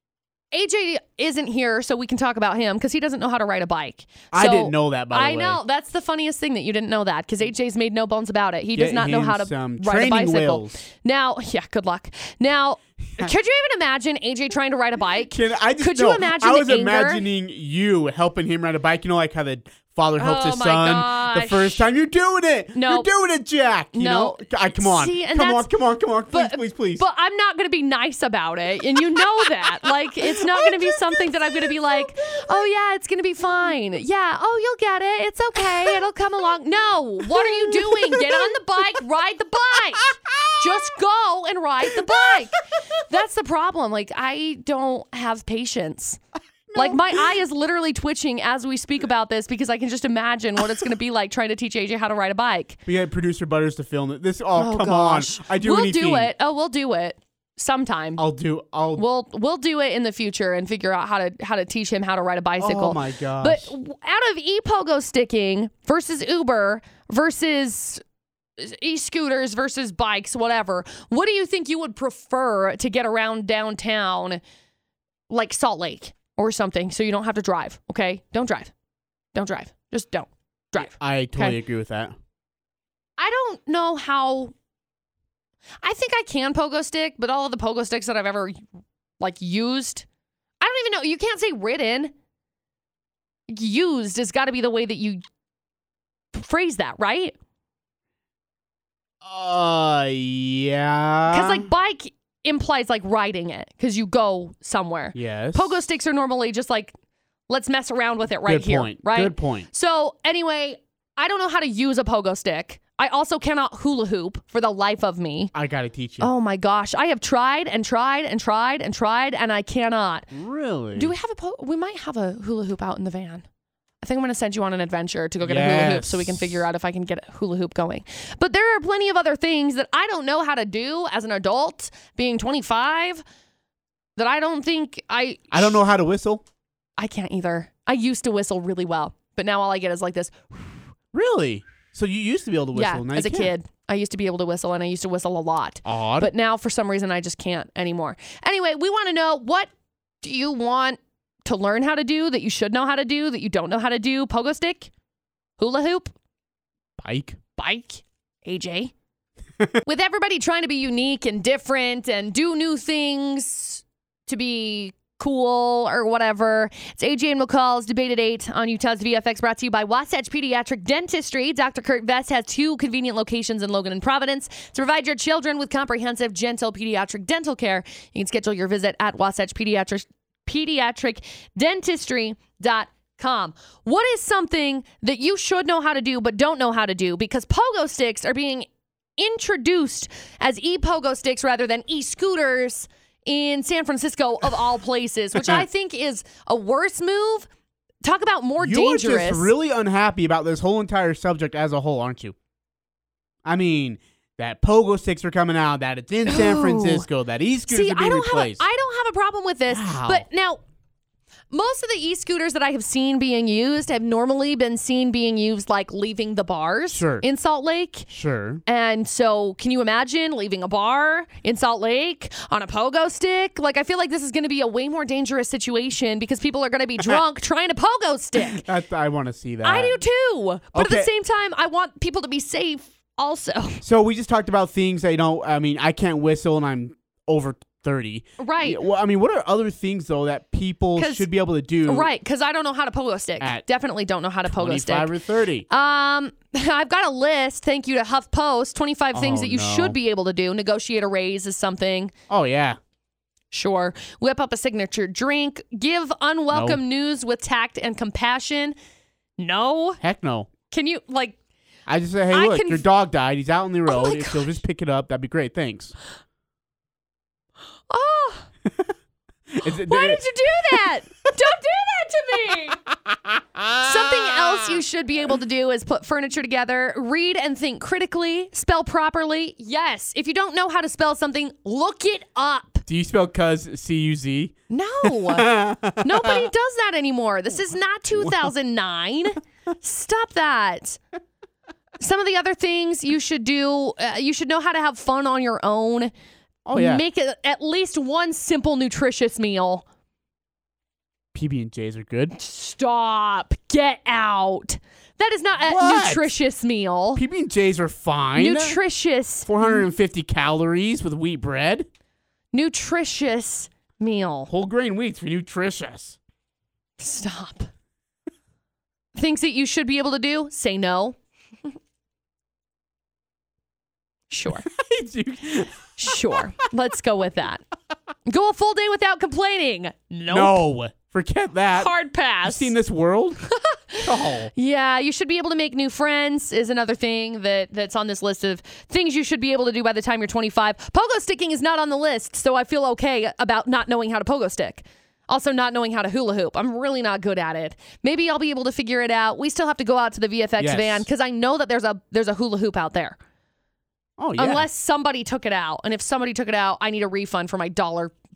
AJ isn't here, so we can talk about him because he doesn't know how to ride a bike. I So- didn't know that by the I way. know. That's the funniest thing that you didn't know that because AJ's made no bones about it. He does Get not know him how to some ride a um, training bicycle. wheels. Now, yeah, good luck. Now, could you even imagine AJ trying to ride a bike? Can I just Could you no, imagine I the was anger? imagining you helping him ride a bike. You know, like how the father helps Oh his my son gosh. the first time. You're doing it. No. you're doing it, Jack. You No. know, I, come on, See, and come on, that's- come on, come on, please, But- please, please. But I'm not going to be nice about it. And you know that. like, it's not I going to be just something that I'm going to be like, oh, yeah, it's going to be fine. Yeah. Oh, you'll get it. It's okay. It'll come along. No. What are you doing? Get on the bike, ride the bike. Just go and ride the bike. That's the problem. Like, I don't have patience. Like my eye is literally twitching as we speak about this because I can just imagine what it's going to be like trying to teach AJ how to ride a bike. we had producer Butters to film it. This, oh, Oh come gosh. on, I do We'll anything. Oh. do it. Oh, we'll do it sometime. I'll do. I'll. We'll we'll do it in the future and figure out how to how to teach him how to ride a bicycle. oh my gosh. But w- out of e-pogo sticking versus Uber versus e-scooters versus bikes, whatever, what do you think you would prefer to get around downtown, like Salt Lake or something, so you don't have to drive? Okay, don't drive, don't drive, just don't drive. I totally Okay. agree with that. I don't know how. I think I can pogo stick, but all of the pogo sticks that I've ever like used, I don't even know. You can't say ridden. Used has got to be the way that you phrase that, right? Uh, yeah. Because like bike implies like riding it because you go somewhere. yes. Pogo sticks are normally just like let's mess around with it right Good here, point. right? Good point. So, anyway, I don't know how to use a pogo stick. I also cannot hula hoop for the life of me. I gotta teach you. Oh my gosh. I have tried and tried and tried and tried and I cannot. really? Do we have a po- we might have a hula hoop out in the van. I think I'm going to send you on an adventure to go get a hula hoop so we can Yes. figure out if I can get a hula hoop going. But there are plenty of other things that I don't know how to do as an adult, being 25, that I don't think I I don't know how to whistle. I can't either. I used to whistle really well, but now all I get is like this Really? So you used to be able to whistle. yeah, now you as a can't. kid. I used to be able to whistle and I used to whistle a lot. Odd. But now for some reason I just can't anymore. Anyway, we want to know what do you want to learn how to do that you should know how to do that you don't know how to do? Pogo stick, hula hoop, bike. bike, AJ. With everybody trying to be unique and different and do new things to be cool or whatever. It's AJ and McCall's Debate at 8 on Utah's VFX, brought to you by Wasatch Pediatric Dentistry. Dr. Kurt Vest has two convenient locations in Logan and Providence to provide your children with comprehensive, gentle pediatric dental care. You can schedule your visit at Wasatch Pediatric, pediatric dentistry.com. What is something that you should know how to do but don't know how to do because pogo sticks are being introduced as e-pogo sticks rather than e-scooters in San Francisco of all places, which I think is a worse move. Talk about more You're dangerous. just really unhappy about this whole entire subject as a whole, aren't you? I mean, that pogo sticks are coming out, that it's in San Ooh. Francisco, that e-scooters See, are I being don't have a, replaced. I don't have a problem with this. Wow. But now most of the e-scooters that I have seen being used have normally been seen being used like leaving the bars Sure. in Salt Lake. sure. And so, can you imagine leaving a bar in Salt Lake on a pogo stick? Like, I feel like this is going to be a way more dangerous situation because people are going to be drunk trying to pogo stick. That's, I want to see that. I do too. But at Okay. the same time, I want people to be safe also. So we just talked about things that you know. I mean, I can't whistle, and I'm over thirty. Right. Yeah, well, I mean, what are other things though that people 'Cause- should be able to do? right. Because I don't know how to pogo stick. At Definitely don't know how to pogo stick. Twenty-five or thirty. Um, I've got a list. Thank you to HuffPost. 25 things Oh, that you no. should be able to do. Negotiate a raise is something. Oh yeah. Sure. Whip up a signature drink. Give unwelcome news with tact and compassion. No. Heck no. Can you, like, I just say, hey, I look, can- Oh your dog died. He's out on the road. my if you'll just pick it up, that'd be great. Thanks. oh, Is it- why did you do that? Don't do that to me. Something else you should be able to do is put furniture together, read and think critically, spell properly. Yes. If you don't know how to spell something, look it up. Do you spell cuz C U Z? No. Nobody does that anymore. This is not 2009. Stop that. Some of the other things you should do, uh, you should know how to have fun on your own. Oh yeah. Make it at least one simple nutritious meal. PB and J's are good. Stop. Get out. That is not a What? nutritious meal. PB and J's are fine. Nutritious. 450 calories with wheat bread. Nutritious meal. Whole grain wheat's nutritious. Stop. Things that you should be able to do, say no. sure. You- Sure. Let's go with that. Go a full day without complaining. Nope. No, forget that. Hard You pass. seen this world? oh, yeah, you should be able to make new friends is another thing that that's on this list of things you should be able to do by the time you're 25. Pogo sticking is not on the list, so I feel okay about not knowing how to pogo stick. Also not knowing how to hula hoop. I'm really not good at it. Maybe I'll be able to figure it out. We still have to go out to the VFX Yes. van cuz I know that there's a there's a hula hoop out there. oh yeah. Unless somebody took it out. And if somebody took it out, I need a refund for my dollar